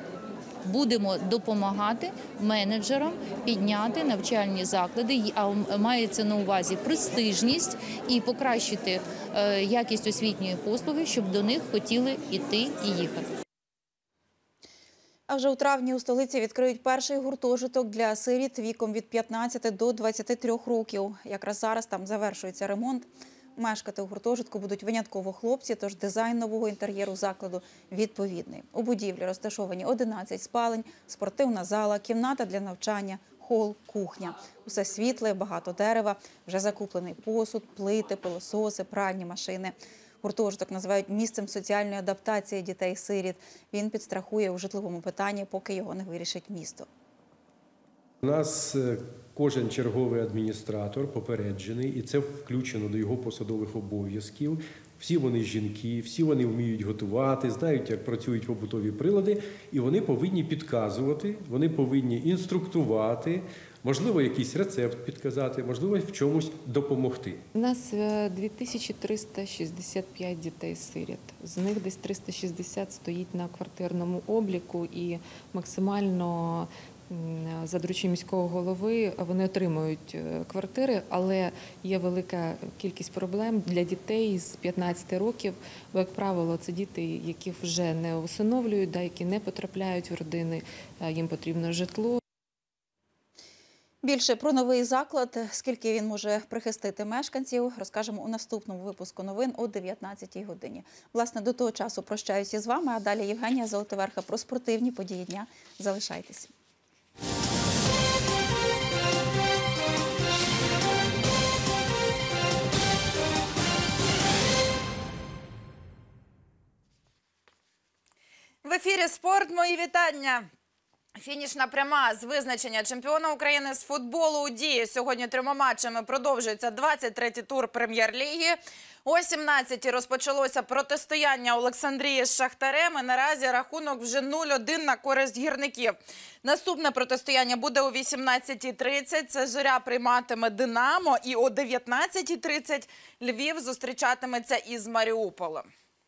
Будемо допомагати менеджерам підняти навчальні заклади, а мається на увазі престижність і покращити е, якість освітньої послуги, щоб до них хотіли йти і їхати. А вже у травні у столиці відкриють перший гуртожиток для сиріт віком від 15 до 23 років. Якраз зараз там завершується ремонт. Мешкати у гуртожитку будуть винятково хлопці, тож дизайн нового інтер'єру закладу відповідний. У будівлі розташовані 11 спалень, спортивна зала, кімната для навчання, хол, кухня. Усе світле, багато дерева, вже закуплений посуд, плити, пилососи, пральні машини. Гуртожиток називають місцем соціальної адаптації дітей-сиріт. Він підстрахує у житловому питанні, поки його не вирішить місто. У нас е, кожен черговий адміністратор попереджений, і це включено до його посадових обов'язків. Всі вони жінки, всі вони вміють готувати, знають, як працюють побутові прилади, і вони повинні підказувати, вони повинні інструктувати, можливо, якийсь рецепт підказати, можливо, в чомусь допомогти. У нас е, 2365 дітей-сиріт. З них десь 360 стоїть на квартирному обліку і максимально за дорученням міського голови вони отримують е, квартири, але є велика кількість проблем для дітей з 15 років. Як правило, це діти, яких вже не усиновлюють, да, які не потрапляють в родини, е, їм потрібно житло. Більше про новий заклад, скільки він може прихистити мешканців, розкажемо у наступному випуску новин о 19-й годині. Власне, до того часу прощаюся з вами, а далі Євгенія Золотоверха про спортивні події дня. Залишайтесь. Ефірі спорт. Мої вітання. Фінішна пряма з визначення чемпіона України з футболу у дії. Сьогодні трьома матчами продовжується 23-й тур прем'єр-ліги. О 17-й розпочалося протистояння Олександрії з Шахтарем. І наразі рахунок вже 0-1 на користь гірників. Наступне протистояння буде о 18.30. Це зоря прийматиме Динамо. І о 19.30 Львів зустрічатиметься із Маріуполем.